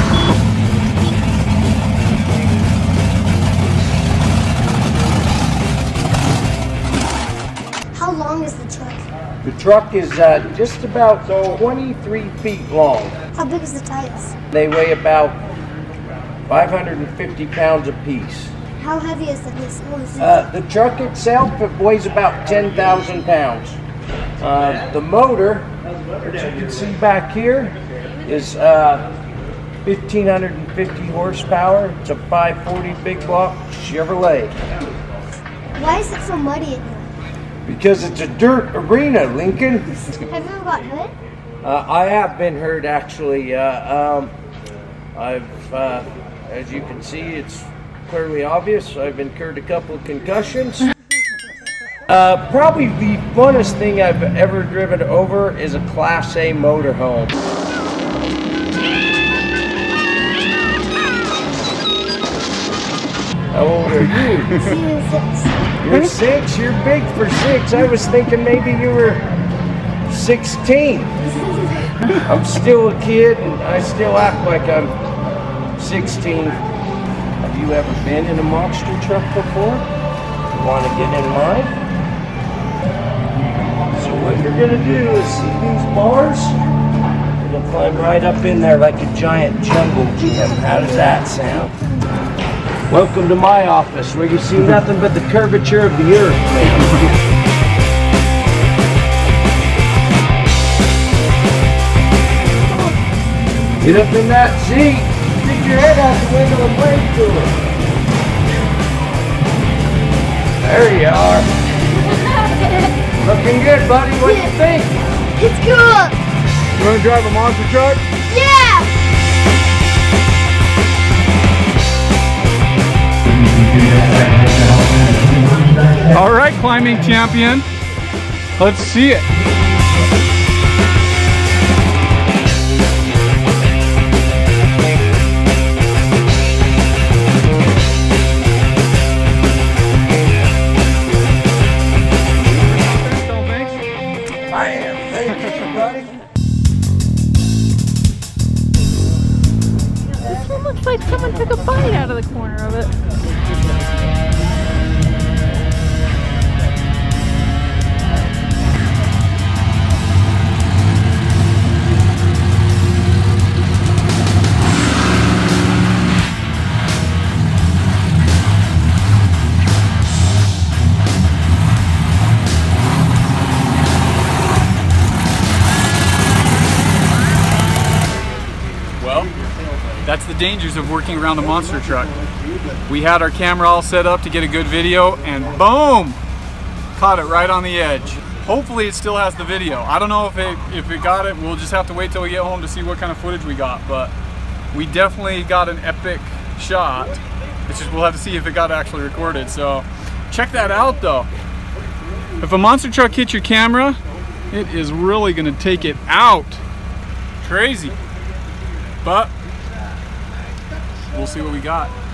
How long is the truck? The truck is uh, just about 23 feet long. How big is the tires? They weigh about 550 pounds apiece. How heavy is the Uh, the truck itself it weighs about 10,000 pounds. Uh, the motor, which you can see back here, is uh, 1,550 horsepower. It's a 540 big block Chevrolet. Why is it so muddy in here? Because it's a dirt arena, Lincoln. Have you got hurt? Uh, I have been hurt actually. Uh, um, I've, uh, as you can see, it's clearly obvious. I've incurred a couple of concussions. Uh, probably the funnest thing I've ever driven over is a Class A motorhome. How old are you? Six. You're six. You're big for six. I was thinking maybe you were 16. I'm still a kid and I still act like I'm 16. Have you ever been in a monster truck before? You want to get in mine? So what you're gonna do is see these bars? You're gonna climb right up in there like a giant jungle gym. How does that sound? Welcome to my office where you see nothing but the curvature of the earth, man. Get up in that seat. Stick your head out the window and wave to it. There you are. Looking good, buddy. What do you think? It's cool. You want to drive a monster truck? Yeah. All right, climbing champion. Let's see it. I am. Thank you, buddy. This one looks like someone took a bite out of the corner of it. Dangers of working around a monster truck. We had our camera all set up to get a good video and boom! Caught it right on the edge. Hopefully it still has the video. I don't know if it if it got it. We'll just have to wait till we get home to see what kind of footage we got, but we definitely got an epic shot. It's just we'll have to see if it got actually recorded. So check that out though. If a monster truck hits your camera, it is really gonna take it out. Crazy. But we'll see what we got.